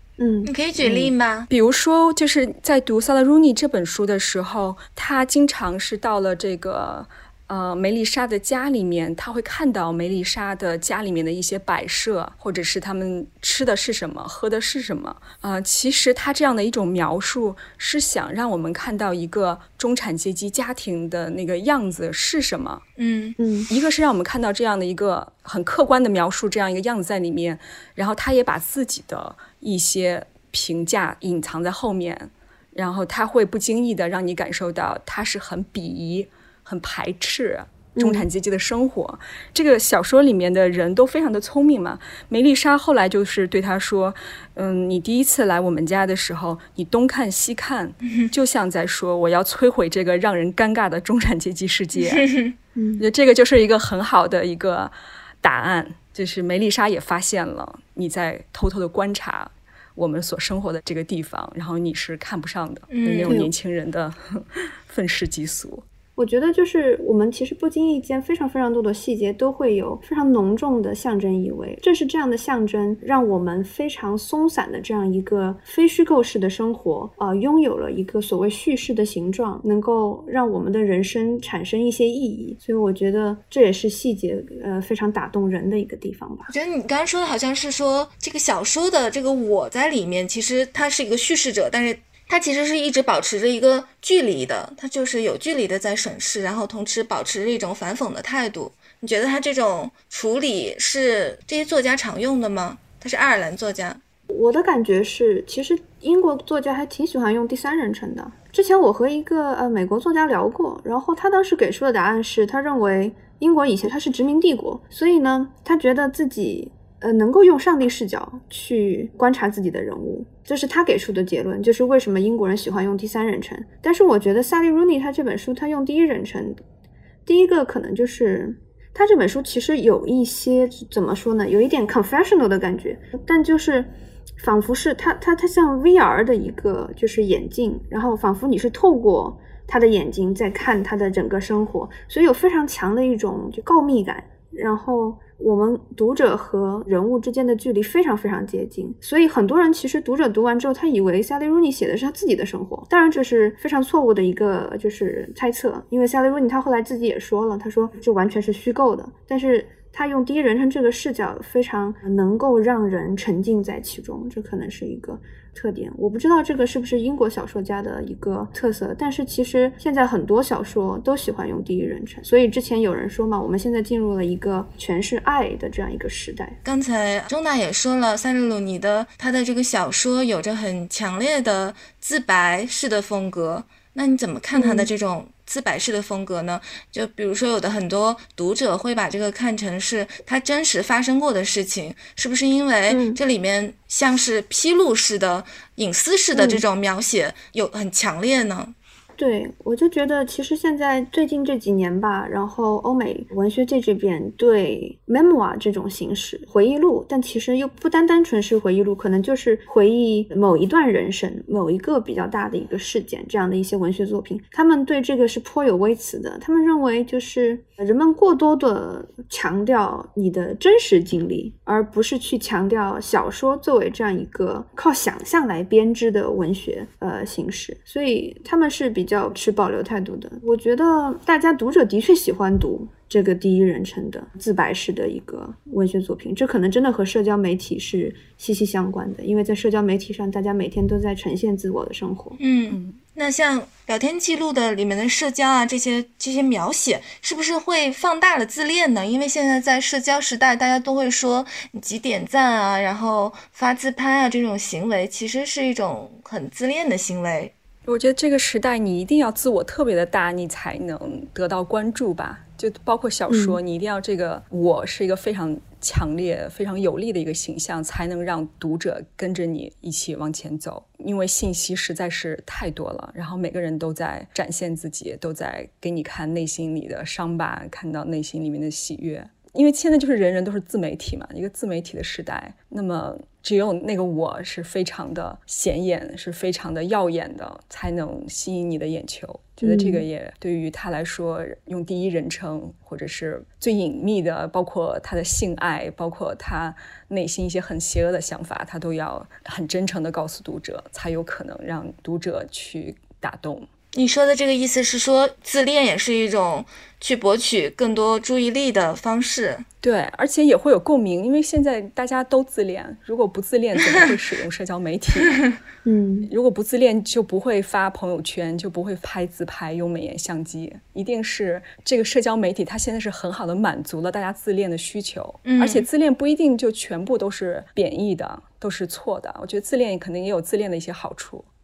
嗯，你可以举例吗？比如说，就是在读萨拉鲁尼这本书的时候，他经常是到了这个。呃，梅丽莎的家里面，他会看到梅丽莎的家里面的一些摆设，或者是他们吃的是什么，喝的是什么。呃，其实他这样的一种描述，是想让我们看到一个中产阶级家庭的那个样子是什么。嗯嗯，一个是让我们看到这样的一个很客观的描述，这样一个样子在里面，然后他也把自己的一些评价隐藏在后面，然后他会不经意的让你感受到他是很鄙夷。很排斥中产阶级的生活。这个小说里面的人都非常的聪明嘛。梅丽莎后来就是对他说：“嗯，你第一次来我们家的时候，你东看西看，就像在说我要摧毁这个让人尴尬的中产阶级世界。”嗯，这个就是一个很好的一个答案，就是梅丽莎也发现了你在偷偷的观察我们所生活的这个地方，然后你是看不上的那种年轻人的 愤世嫉俗。我觉得就是我们其实不经意间非常非常多的细节都会有非常浓重的象征意味。正是这样的象征，让我们非常松散的这样一个非虚构式的生活，呃，拥有了一个所谓叙事的形状，能够让我们的人生产生一些意义。所以我觉得这也是细节呃非常打动人的一个地方吧。我觉得你刚刚说的好像是说这个小说的这个我在里面，其实它是一个叙事者，但是。他其实是一直保持着一个距离的，他就是有距离的在审视，然后同时保持着一种反讽的态度。你觉得他这种处理是这些作家常用的吗？他是爱尔兰作家，我的感觉是，其实英国作家还挺喜欢用第三人称的。之前我和一个呃美国作家聊过，然后他当时给出的答案是他认为英国以前他是殖民帝国，所以呢，他觉得自己。呃，能够用上帝视角去观察自己的人物，这是他给出的结论，就是为什么英国人喜欢用第三人称。但是我觉得萨利·鲁尼他这本书他用第一人称，第一个可能就是他这本书其实有一些怎么说呢，有一点 confessional 的感觉，但就是仿佛是他他他像 VR 的一个就是眼镜，然后仿佛你是透过他的眼睛在看他的整个生活，所以有非常强的一种就告密感，然后。我们读者和人物之间的距离非常非常接近，所以很多人其实读者读完之后，他以为 Sally Rooney 写的是他自己的生活。当然，这是非常错误的一个就是猜测，因为 Sally Rooney 他后来自己也说了，他说这完全是虚构的。但是他用第一人称这个视角，非常能够让人沉浸在其中，这可能是一个。特点我不知道这个是不是英国小说家的一个特色，但是其实现在很多小说都喜欢用第一人称，所以之前有人说嘛，我们现在进入了一个全是爱的这样一个时代。刚才钟大也说了，塞利鲁尼的他的这个小说有着很强烈的自白式的风格，那你怎么看他的这种？自白式的风格呢？就比如说，有的很多读者会把这个看成是他真实发生过的事情，是不是因为这里面像是披露式的、隐私式的这种描写有很强烈呢？对，我就觉得其实现在最近这几年吧，然后欧美文学界这边对 memoir 这种形式回忆录，但其实又不单单纯是回忆录，可能就是回忆某一段人生、某一个比较大的一个事件这样的一些文学作品，他们对这个是颇有微词的。他们认为就是人们过多的强调你的真实经历，而不是去强调小说作为这样一个靠想象来编织的文学呃形式，所以他们是比。比较持保留态度的，我觉得大家读者的确喜欢读这个第一人称的自白式的一个文学作品，这可能真的和社交媒体是息息相关的，因为在社交媒体上，大家每天都在呈现自我的生活。嗯，那像聊天记录的里面的社交啊，这些这些描写，是不是会放大了自恋呢？因为现在在社交时代，大家都会说你几点赞啊，然后发自拍啊，这种行为其实是一种很自恋的行为。我觉得这个时代，你一定要自我特别的大，你才能得到关注吧。就包括小说，你一定要这个我是一个非常强烈、非常有力的一个形象，才能让读者跟着你一起往前走。因为信息实在是太多了，然后每个人都在展现自己，都在给你看内心里的伤疤，看到内心里面的喜悦。因为现在就是人人都是自媒体嘛，一个自媒体的时代，那么只有那个我是非常的显眼，是非常的耀眼的，才能吸引你的眼球。觉得这个也对于他来说，用第一人称或者是最隐秘的，包括他的性爱，包括他内心一些很邪恶的想法，他都要很真诚的告诉读者，才有可能让读者去打动。你说的这个意思是说，自恋也是一种去博取更多注意力的方式。对，而且也会有共鸣，因为现在大家都自恋，如果不自恋，怎么会使用社交媒体？嗯，如果不自恋，就不会发朋友圈，就不会拍自拍，用美颜相机。一定是这个社交媒体，它现在是很好的满足了大家自恋的需求。嗯，而且自恋不一定就全部都是贬义的，都是错的。我觉得自恋肯定也有自恋的一些好处。